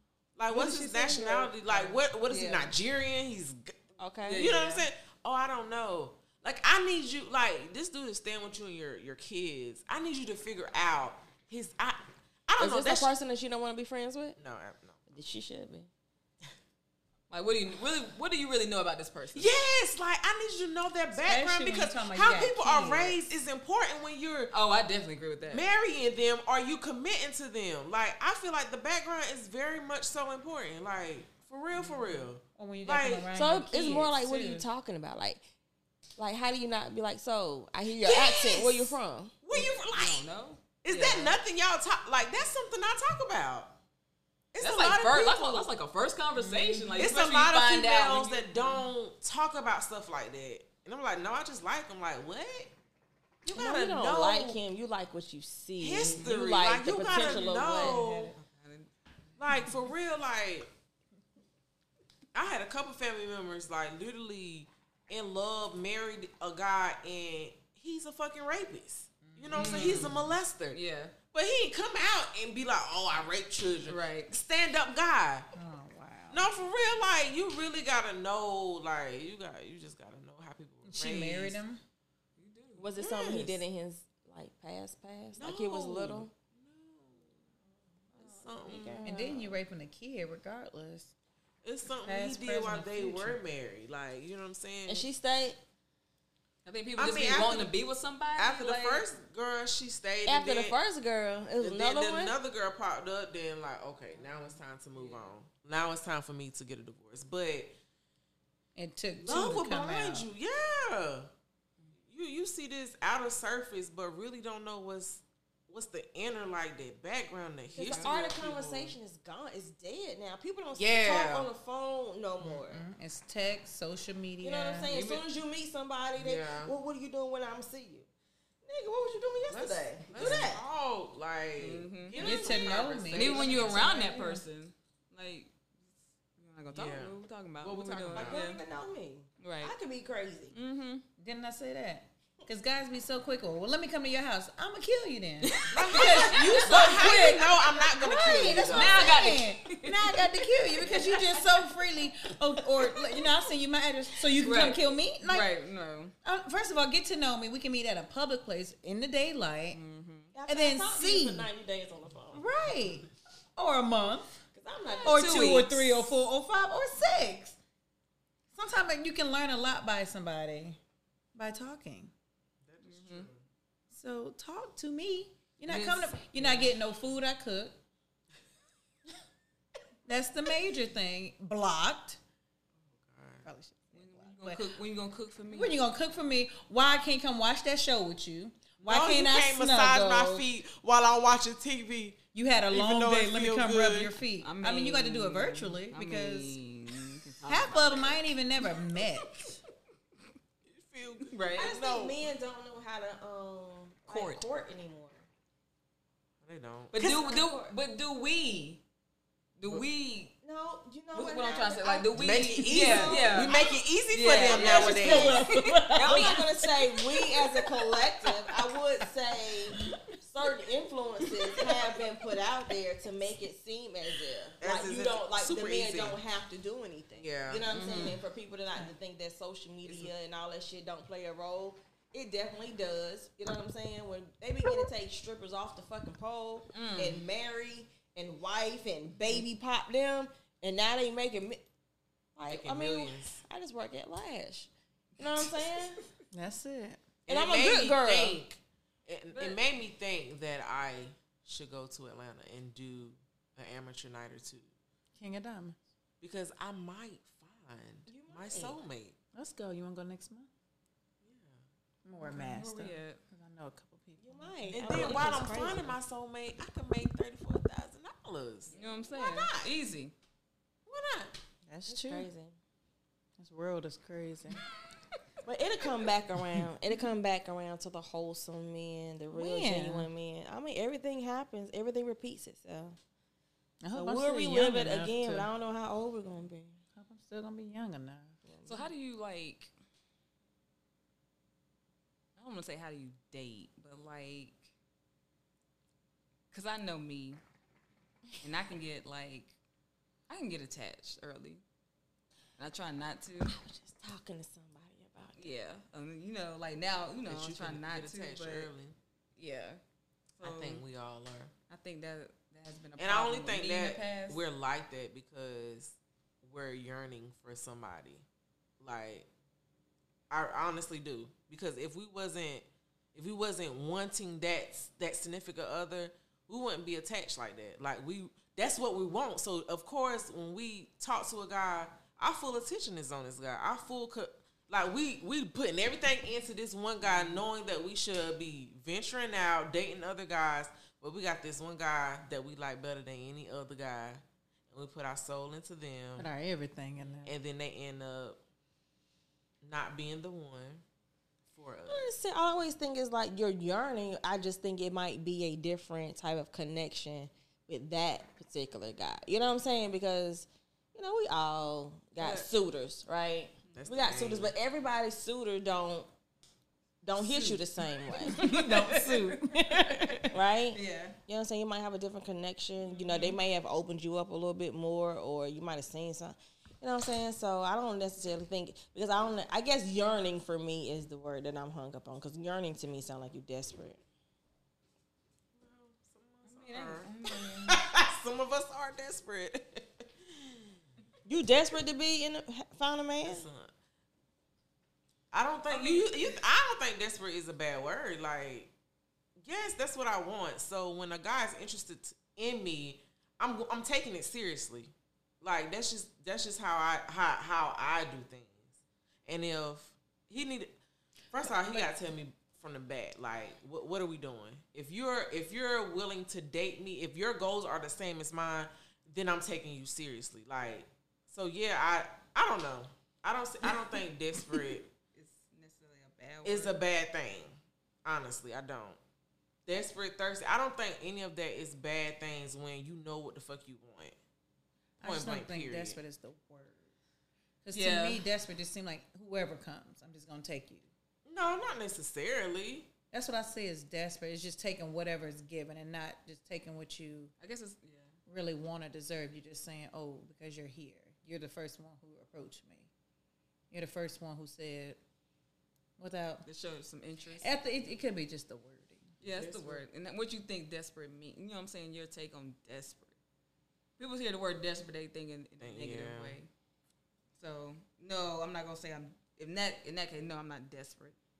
like what's his nationality? Like what what is he Yeah. Nigerian? He's g- Okay. You know what I'm saying? Oh, I don't know. Like I need you. Like this dude is staying with you and your your kids. I need you to figure out his. I I don't Is know. this That's a person that you don't want to be friends with? no, I- no. She should be. Like, what do you really? What do you really know about this person? Yes, like I need you to know their background Especially when because you're talking about how you got people are kids. raised is important when you're Oh, I definitely agree with that. marrying them or you committing to them. Like I feel like the background is very much so important. Like for real, for real. Or when you got them Like, around So your it's more kids, like, what are too. you talking about? Like, like how do you not be like? So I hear your accent. Where you Yes! from? Where you I like? don't know. Is that nothing y'all talk? Like that's something I talk about. It's That's a like lot first. of That's, people. like- that's like a first conversation. Like, it's a especially lot you of find out females when you- that don't talk about stuff like that. And I'm like, no, I just like him. Like, what? You No, gotta you don't know like him. You like what you see. history. You like, like, the you gotta potential of what. Oh, know. Like for real, like I had a couple family members like literally in love, married a guy, and he's a fucking rapist. You know what I'm saying? He's a molester. Yeah. But he ain't come out and be like, oh, I rape children. Right. Stand up guy. Oh wow. No, for real, like you really gotta know, like you got, you just gotta know how people. were She raised. married him. Was it something he Yes. did in his like past past? Like he was No. little. It's something, And then you raping a kid regardless. it's something Past, he did while present, they and were future. married. Like you know what I'm saying. And she stayed I think people I just mean, be after wanting the- to be with somebody after the like- first girl, she stayed. and after the then- first girl. It was and another then, one. then another girl popped up. Then like, okay, now it's time to move on. Now it's time for me to get a divorce. But It took two love will to come blind out. you. Yeah, you you see this outer surface, but really don't know what's what's the inner, like the background, the 'Cause history. the art of people. conversation is gone. It's dead now. People don't Yeah. talk on the phone no more. Mm, It's text, social media. You know what I'm saying? As Even- soon as you meet somebody, they, Yeah. well, what are you doing when I'm see you? Nigga, what was you doing Let's- yesterday? Do let's that. talk, like you Get to know me. And even when you're around that person, like, you're not gonna talk. Yeah. What we talking about? What we we talking doing? Like, you don't even know me. Yeah. Right. I could be crazy. Mm-hmm. Didn't I say that? Because guys be so quick. Well, let me come to your house. I'm gonna kill you then. because you so But how you quick. know I'm not gonna kill Right, you? that's though? what Now I got to- I got to. Now I got to kill you because you just so freely, or, or you know, I send you my address so you can come Right. kill me. Like, right. No. um, first of all, get to know me. We can meet at a public place in the daylight, After I then talked to you see. for 90 days on the phone. right? Or a month, Because I'm not or Two two, or weeks. three, or four, or five, or six. Sometimes like, you can learn a lot by somebody by talking. So talk to me. You're not Miss- coming. Up, you're not getting no food I cook. That's the major thing. Blocked. Probably should. Gonna But cook, when you gonna cook for me? when you gonna cook for me? Why I can't come watch that show with you? Why No, Oh, you can't I can't snuggle? massage my feet while I'm watching TV? You had a long though it day. Let me feel come good. rub your feet. I mean, you got to do it virtually because mean, you can talk half of them I ain't even never met. It feel good. Right. I just No. think men don't know how to um like, Court. court anymore. They don't. But do Cause- do but do we? Do we? No, you know What, what? what I'm trying to say, like, do the we? Make it easy. Yeah, yeah. We make it easy Yeah. for them Yeah, nowadays. I'm not gonna say we as a collective. I would say certain influences have been put out there to make it seem as if As like if you it's don't like the super men easy. don't have to do anything. Yeah. Mm-hmm. you know what I'm saying. And for people to not to think that social media and all that shit don't play a role. It definitely does. You know what I'm saying? When they begin to take strippers off the fucking pole Mm. and marry and wife and baby pop them, and now they making mi- like Making I mean, millions. I just work at Lash. You know what I'm saying? That's it. And I'm a it made good me girl. Think, it, it made me think that I should go to Atlanta and do an amateur night or two King of Diamonds. because I might find my soulmate. Let's go. You want to go next month? Yeah. More master. Where we Because I at? know a couple people. You might. And I then mean, while it's I'm crazy. finding my soulmate, I can make thirty four thousand dollars. You know what I'm saying? not? Easy. Why not? That's It's true. crazy. This world is crazy. But it'll come back around. It'll come back around to the wholesome men, the real When? genuine men. I mean, everything happens. Everything repeats itself. I So hope I'm we'll still relive young it enough again, to- but I don't know how old we're gonna be. hope I'm still going to be young enough. So how do you like? I don't want to say how do you date, but like, cause I know me, and I can get like, I can get attached early, and I try not to. I was just talking to somebody about it. Yeah, I mean, you know, like now, you know, That I'm you trying can not get to. attached But early. yeah, I So, think we all are. I think that that has been a And I problem only with think me in the that past. we're like that because we're yearning for somebody. Like I honestly do. Because if we wasn't if we wasn't wanting that that significant other, we wouldn't be attached like that. Like we that's what we want. So of course when we talk to a guy, our full attention is on this guy. Our full co- like we we putting everything into this one guy knowing that we should be venturing out, dating other guys, but we got this one guy that we like better than any other guy. And we put our soul into them Put our everything in there. and then they end up not being the one for I us. just say- I always think it's like you're yearning. I just think it might be a different type of connection with that particular guy. You know what I'm saying? Because you know we all got suitors, right? That's we the got thing. suitors, but everybody's suitor don't don't hit you the same way, don't sue. right? yeah. You know what I'm saying? You might have a different connection. You know, they may have opened you up a little bit more, or you might have seen something. You know what I'm saying? So I don't necessarily think because I don't. I guess yearning for me is the word that I'm hung up on because yearning to me sound like you desperate. Some of us are desperate. You desperate to be in a, find a man. Son. I don't think you, you. I don't think desperate is a bad word. Like, yes, that's what I want. So when a guy's interested t- in me, I'm go- I'm taking it seriously. Like that's just that's just how I how how I do things. And if he need, first of all, he gotta tell me from the back. Like, what what are we doing? If you're if you're willing to date me, if your goals are the same as mine, then I'm taking you seriously. Like, so yeah, I I don't know. I don't s- I don't think desperate It's necessarily a bad. is a bad thing. Honestly, I don't. Desperate, thirsty. I don't think any of that is bad things when you know what the fuck you want. I just Point don't blank, think period. desperate is the word. Because Yeah. to me, desperate just seems like whoever comes, I'm just going to take you. No, not necessarily. That's what I say is desperate. It's just taking whatever is given and not just taking what you I guess it's yeah. really want to deserve. You're just saying, oh, because you're here. You're the first one who approached me. You're the first one who said, without. It shows some interest. At the, it, it could be just the wording. Yeah, that's the word. And that- what you think desperate mean? You know what I'm saying? Your take on desperate. People hear the word desperate, they think in, in a negative Yeah. way. So no, I'm not gonna say I'm. In that in that case, no, I'm not desperate.